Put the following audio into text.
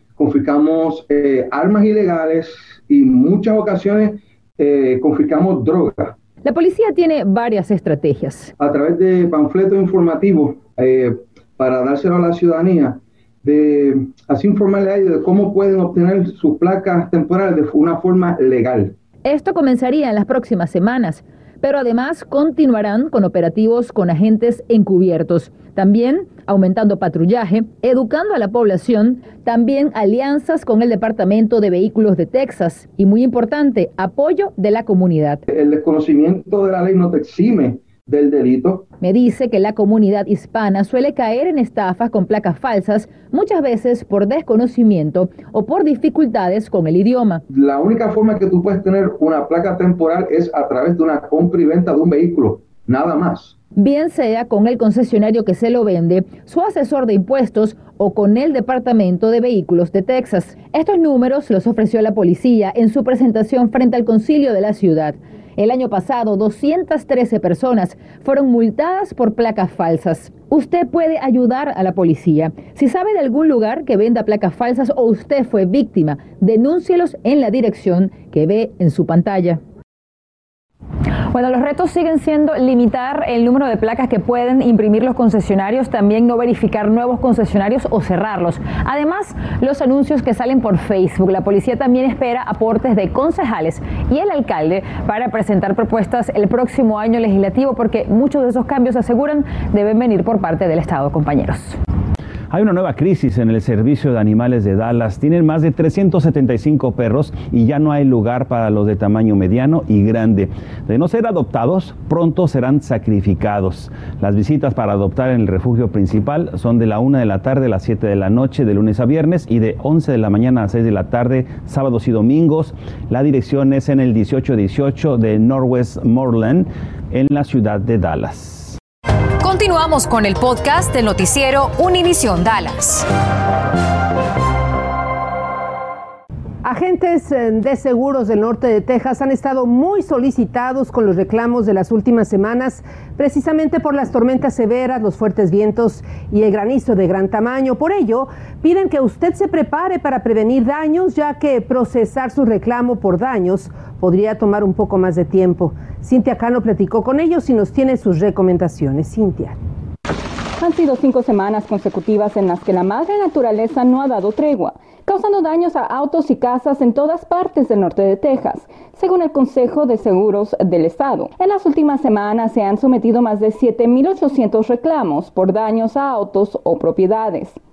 confiscamos eh, armas ilegales y muchas ocasiones eh, confiscamos drogas. La policía tiene varias estrategias. A través de panfletos informativos eh, para dárselo a la ciudadanía, de así informarle a ellos de cómo pueden obtener sus placas temporales de una forma legal. Esto comenzaría en las próximas semanas pero además continuarán con operativos con agentes encubiertos. También aumentando patrullaje, educando a la población, también alianzas con el Departamento de Vehículos de Texas y muy importante, apoyo de la comunidad. El desconocimiento de la ley no te exime del delito. Me dice que la comunidad hispana suele caer en estafas con placas falsas, muchas veces por desconocimiento o por dificultades con el idioma. La única forma que tú puedes tener una placa temporal es a través de una compra y venta de un vehículo, nada más. Bien sea con el concesionario que se lo vende, su asesor de impuestos o con el Departamento de Vehículos de Texas. Estos números los ofreció la policía en su presentación frente al concilio de la ciudad. El año pasado, 213 personas fueron multadas por placas falsas. Usted puede ayudar a la policía. Si sabe de algún lugar que venda placas falsas o usted fue víctima, denúncielos en la dirección que ve en su pantalla. Bueno, los retos siguen siendo limitar el número de placas que pueden imprimir los concesionarios, también no verificar nuevos concesionarios o cerrarlos. Además, los anuncios que salen por Facebook. La policía también espera aportes de concejales y el alcalde para presentar propuestas el próximo año legislativo porque muchos de esos cambios aseguran deben venir por parte del Estado, compañeros. Hay una nueva crisis en el servicio de animales de Dallas. Tienen más de 375 perros y ya no hay lugar para los de tamaño mediano y grande. De no ser adoptados, pronto serán sacrificados. Las visitas para adoptar en el refugio principal son de la 1 de la tarde a las 7 de la noche de lunes a viernes y de 11 de la mañana a 6 de la tarde sábados y domingos. La dirección es en el 1818 de Northwest Moreland en la ciudad de Dallas. Continuamos con el podcast del noticiero Univisión Dallas. Agentes eh, de seguros del norte de Texas han estado muy solicitados con los reclamos de las últimas semanas, precisamente por las tormentas severas, los fuertes vientos y el granizo de gran tamaño. Por ello, piden que usted se prepare para prevenir daños, ya que procesar su reclamo por daños podría tomar un poco más de tiempo. Cintia Cano platicó con ellos y nos tiene sus recomendaciones. Cintia. Han sido cinco semanas consecutivas en las que la madre naturaleza no ha dado tregua, causando daños a autos y casas en todas partes del norte de Texas, según el Consejo de Seguros del Estado. En las últimas semanas se han sometido más de 7.800 reclamos por daños a autos o propiedades